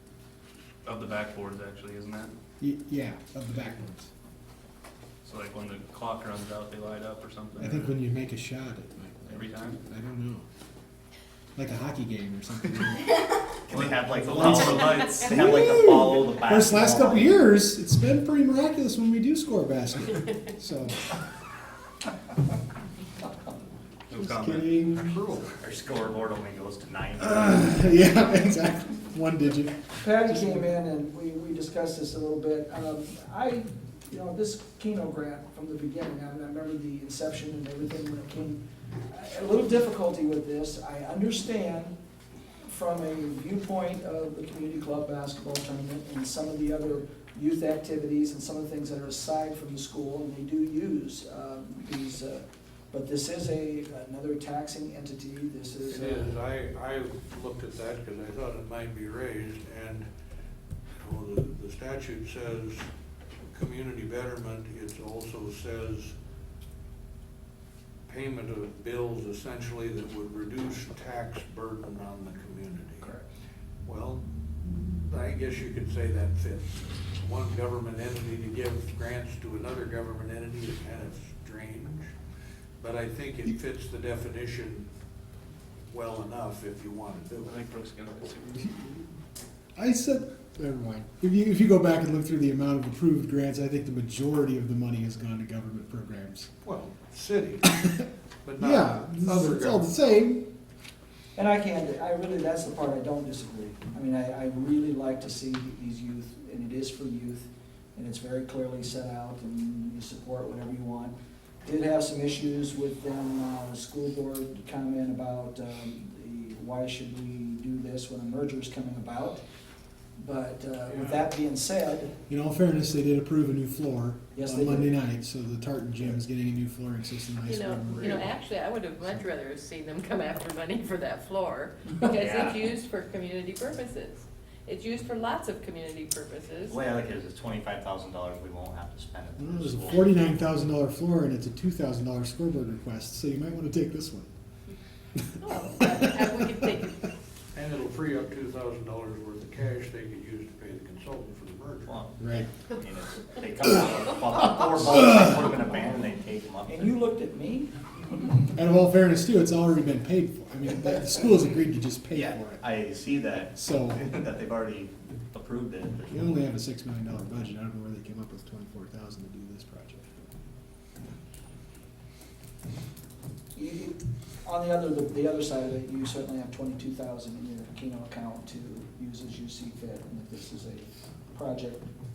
Of the backboards, actually, isn't that? Y- Yeah, of the backwards. So like when the clock runs out, they light up or something? I think when you make a shot, it might. Every time? I don't know. Like a hockey game or something. Can they have like the All the follow, lights. they have like the follow the basketball? First last couple years, it's been pretty miraculous when we do score a basket. So, No just comment. kidding. Our scoreboard only goes to nine. Uh. Yeah, exactly. One digit. Patty came in and we, we discussed this a little bit. Um, I, you know, this Keno grant from the beginning, I I remember the inception and everything when it came. A little difficulty with this, I understand from a viewpoint of the community club basketball tournament and some of the other youth activities and some of the things that are aside from the school, and they do use, um, these, uh, but this is a, another taxing entity, this It is. uh, a- is, I, I looked at that because I thought it might be raised, and, well, the, the statute says community betterment, it also says payment of bills essentially that would reduce tax burden on the community. Correct. Well, I guess you could say that fits. One government entity to give grants to another government entity is kind of strange, but I think it fits the definition well enough if you want to do I it. think Brooke's gonna. see. I said, never mind. If you, if you go back and look through the amount of approved grants, I think the majority of the money has gone to government programs. Well, city, but Yeah, not other it's all the government. same. And I can't, I really, that's the part I don't disagree. I mean, I, I really like to see these youth, and it is for youth, and it's very clearly set out, and you support whatever you want. Did have some issues with them, uh, the school board comment about, um, the, why should we do this when a merger is coming about? But, uh, with that being said, In all fairness, they did approve a new floor Yes, on they did. Monday night, so the Tartan Gym is getting a new flooring system. high You school. know, you know, actually, I would have much rather have seen them come after money for that floor, because Yeah. it's used for community purposes. It's used for lots of community purposes. The way I look at it is twenty-five thousand dollars we won't have to spend at Well, the There's a school. Mm, forty-nine thousand dollar floor and it's a two thousand dollar scoreboard request, so you might want to take this one. Oh, but, uh, we could take- And it'll free up two thousand dollars worth of cash they could use to pay the consultant for the merger. Well, Right. I mean, it's- They come out with, well, four bucks, I put them in a van and they take them up. and you looked at me, And of all fairness too, it's already been paid for. I mean, the the school's agreed to just pay Yeah, for it. I see that, So that they've already approved it. we only have a six million dollar budget. I don't know where they came up with twenty-four thousand to do this project. You- you- On the other, the the other side of it, you certainly have twenty-two thousand in your Keno account to use as you see fit. And if this is a project